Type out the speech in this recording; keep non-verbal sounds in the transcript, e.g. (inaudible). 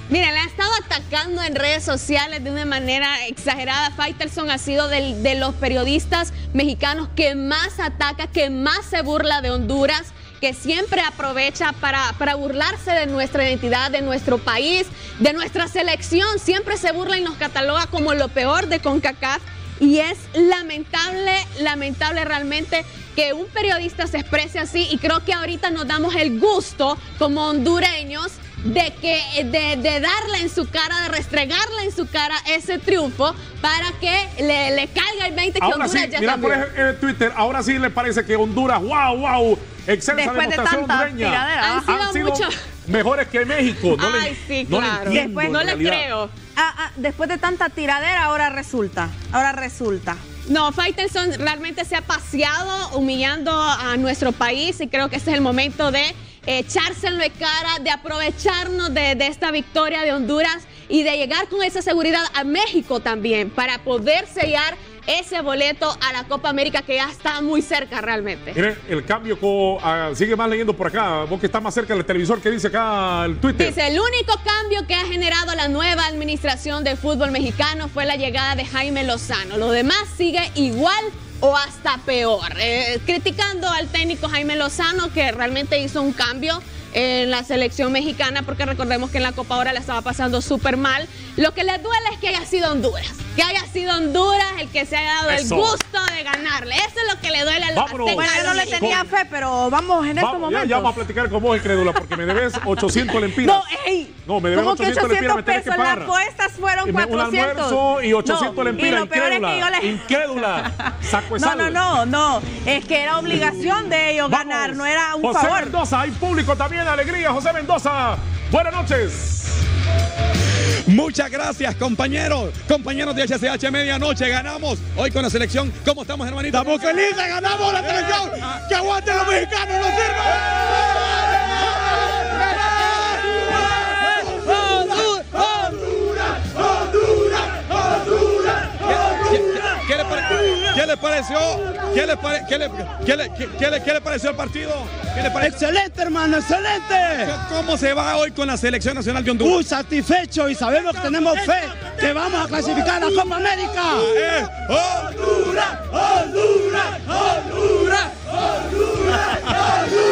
Mira, le ha estado atacando en redes sociales de una manera exagerada. Faitelson ha sido de los periodistas mexicanos que más ataca, que más se burla de Honduras, que siempre aprovecha para, para burlarse de nuestra identidad, de nuestro país, de nuestra selección. Siempre se burla y nos cataloga como lo peor de CONCACAF. Y es lamentable, lamentable realmente que un periodista se exprese así y creo que ahorita nos damos el gusto como hondureños de que de, de darle en su cara, de restregarle en su cara ese triunfo para que le, le caiga el 20 que Ahora Honduras sí, ya mira por el Twitter, ahora sí le parece que Honduras, wow, wow, excelsa Después de demostración tanta hondureña. tiradera. Han sido mucho- mejores que México. No Ay, le, sí, no le claro. entiendo, Después- en no le realidad. creo. Ah, ah, después de tanta tiradera, ahora resulta. Ahora resulta. No, Faitelson realmente se ha paseado humillando a nuestro país y creo que ese es el momento de echárselo de cara, de aprovecharnos de, de esta victoria de Honduras y de llegar con esa seguridad a México también para poder sellar ese boleto a la Copa América que ya está muy cerca realmente. Miren, el cambio, ah, sigue más leyendo por acá, vos que estás más cerca del televisor, ¿qué dice acá el Twitter? Dice, el único cambio que ha generado la nueva administración del fútbol mexicano fue la llegada de Jaime Lozano. Lo demás sigue igual o hasta peor. Eh, criticando al técnico Jaime Lozano que realmente hizo un cambio en la selección mexicana porque recordemos que en la Copa ahora la estaba pasando súper mal. Lo que le duele es que haya sido Honduras. Que haya sido Honduras el que se haya dado Eso. el gusto de ganarle. Eso es lo que le duele a los Bueno, yo no le tenía fe, pero vamos en estos Vamos, ya, momentos. ya vamos a platicar con vos, incrédula, porque me debes (laughs) 800 lempiras. No, ey. No, me debes ¿Cómo que 800 lempiras, 800 me tenés que pesos? Las pagar. apuestas fueron Y me- 400. Un almuerzo y 800 No, lempiras, y lo peor es que yo le- Incrédula. (laughs) Saco No, no, no, no. Es que era obligación de ellos Vamos. ganar, no era un José favor. Mendoza, hay público también, alegría. José Mendoza, buenas noches. Muchas gracias, compañeros. Compañeros de HCH Medianoche, ganamos hoy con la selección. ¿Cómo estamos, hermanito? Estamos felices, ganamos la selección. Que aguanten los mexicanos, no ¿Qué qué le pareció? ¿Qué le, pare- qué le- qué le- qué- le- pareció el partido? ¿Qué le pareció? Excelente, hermano, excelente. ¿Cómo se va hoy con la selección nacional de Honduras? Muy satisfecho y sabemos que tenemos fe que vamos a clasificar a la Copa América. Eh, ¡Honduras! ¡Honduras! ¡Honduras! ¡Honduras!